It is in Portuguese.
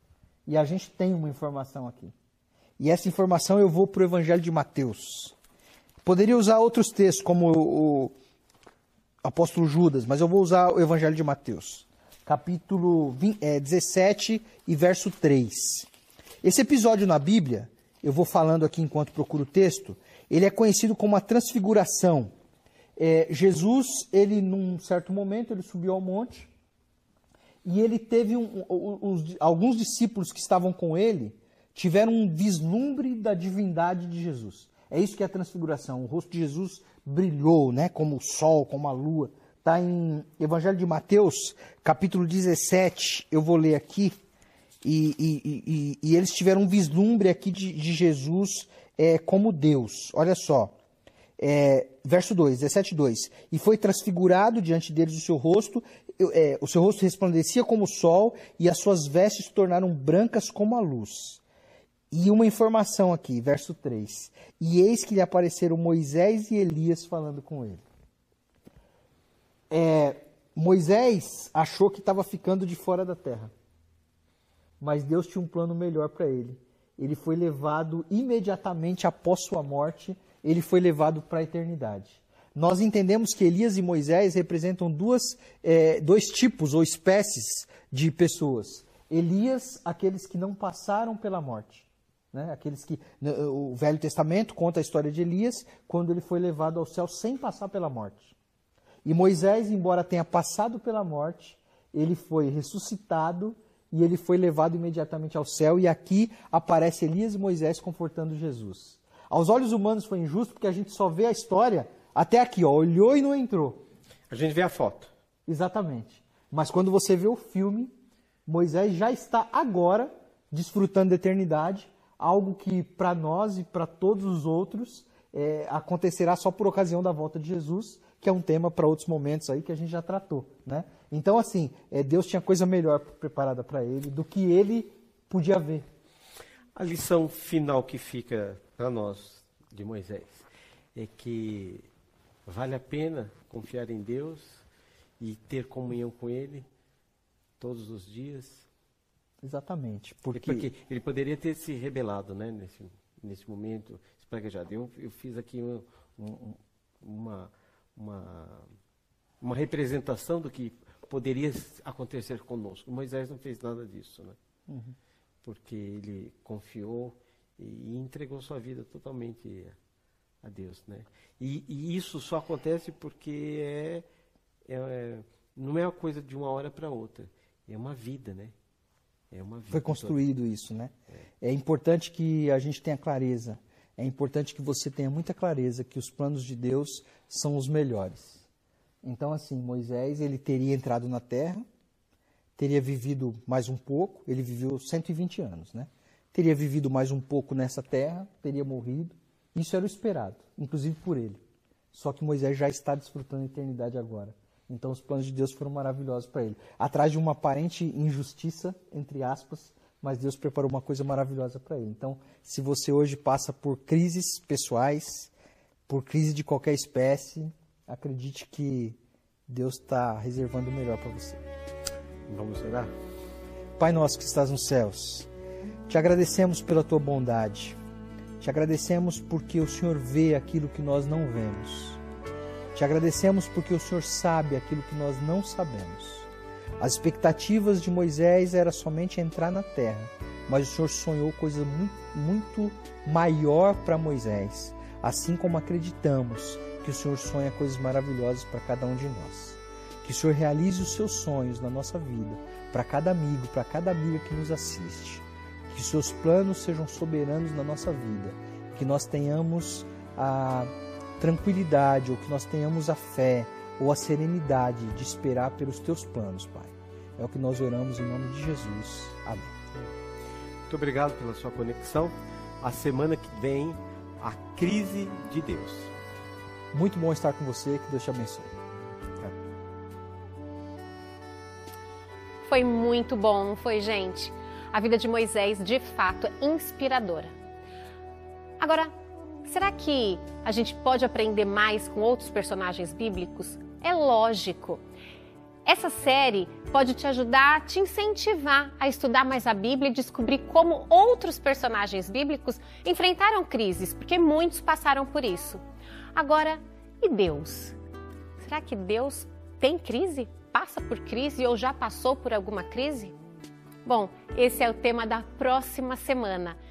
E a gente tem uma informação aqui. E essa informação eu vou para o Evangelho de Mateus, Poderia usar outros textos, como o, apóstolo Judas, mas eu vou usar o Evangelho de Mateus, capítulo 20, é, 17 e verso 3. Esse episódio na Bíblia, eu vou falando aqui enquanto procuro o texto, ele é conhecido como a transfiguração. É, Jesus, ele num certo momento, ele subiu ao monte e ele teve um, alguns discípulos que estavam com ele tiveram um vislumbre da divindade de Jesus. É isso que é a transfiguração. O rosto de Jesus brilhou, né, como o sol, como a lua. Está em Evangelho de Mateus, capítulo 17. Eu vou ler aqui. E, e, e, e eles tiveram um vislumbre aqui de, de Jesus é, como Deus. Olha só. É, verso 2, 17, 2. E foi transfigurado diante deles o seu rosto, é, o seu rosto resplandecia como o sol, e as suas vestes se tornaram brancas como a luz. E uma informação aqui, verso 3. E eis que lhe apareceram Moisés e Elias falando com ele. É, Moisés achou que estava ficando de fora da terra. Mas Deus tinha um plano melhor para ele. Ele foi levado imediatamente após sua morte, ele foi levado para a eternidade. Nós entendemos que Elias e Moisés representam duas, é, dois tipos ou espécies de pessoas. Elias, aqueles que não passaram pela morte. Né? Aqueles que né, o Velho Testamento conta a história de Elias quando ele foi levado ao céu sem passar pela morte. E Moisés, embora tenha passado pela morte, ele foi ressuscitado e ele foi levado imediatamente ao céu. E aqui aparece Elias e Moisés confortando Jesus. Aos olhos humanos foi injusto porque a gente só vê a história até aqui, ó, olhou e não entrou. A gente vê a foto. Exatamente. Mas quando você vê o filme, Moisés já está agora desfrutando da eternidade algo que para nós e para todos os outros é, acontecerá só por ocasião da volta de Jesus, que é um tema para outros momentos aí que a gente já tratou, né? Então, assim, é, Deus tinha coisa melhor preparada para ele do que ele podia ver. A lição final que fica para nós de Moisés é que vale a pena confiar em Deus e ter comunhão com Ele todos os dias, Exatamente. Porque... porque ele poderia ter se rebelado né, nesse, nesse momento, espraguejado. Eu, eu fiz aqui um, um, uma, uma, uma representação do que poderia acontecer conosco. Moisés não fez nada disso, né? Uhum. Porque ele confiou e entregou sua vida totalmente a Deus, né? E, e isso só acontece porque é, é, não é uma coisa de uma hora para outra, é uma vida, né? É Foi construído toda. isso, né? É. é importante que a gente tenha clareza. É importante que você tenha muita clareza que os planos de Deus são os melhores. Então, assim, Moisés, ele teria entrado na terra, teria vivido mais um pouco, ele viveu 120 anos, né? Teria vivido mais um pouco nessa terra, teria morrido. Isso era o esperado, inclusive por ele. Só que Moisés já está desfrutando a eternidade agora. Então os planos de Deus foram maravilhosos para ele. Atrás de uma aparente injustiça, entre aspas, mas Deus preparou uma coisa maravilhosa para ele. Então, se você hoje passa por crises pessoais, por crise de qualquer espécie, acredite que Deus está reservando o melhor para você. Vamos orar? Pai nosso que estás nos céus, te agradecemos pela tua bondade. Te agradecemos porque o Senhor vê aquilo que nós não vemos. Te agradecemos porque o Senhor sabe aquilo que nós não sabemos. As expectativas de Moisés era somente entrar na terra, mas o Senhor sonhou coisa muito, muito maior para Moisés, assim como acreditamos que o Senhor sonha coisas maravilhosas para cada um de nós. Que o Senhor realize os seus sonhos na nossa vida, para cada amigo, para cada amiga que nos assiste. Que os seus planos sejam soberanos na nossa vida, que nós tenhamos a tranquilidade ou que nós tenhamos a fé ou a serenidade de esperar pelos teus planos, Pai. É o que nós oramos em nome de Jesus. Amém. Muito obrigado pela sua conexão. A semana que vem, a crise de Deus. Muito bom estar com você. Que Deus te abençoe. Foi muito bom, não foi, gente? A vida de Moisés, de fato, é inspiradora. Agora, Será que a gente pode aprender mais com outros personagens bíblicos? É lógico. Essa série pode te ajudar, te incentivar a estudar mais a Bíblia e descobrir como outros personagens bíblicos enfrentaram crises, porque muitos passaram por isso. Agora, e Deus? Será que Deus tem crise? Passa por crise ou já passou por alguma crise? Bom, esse é o tema da próxima semana.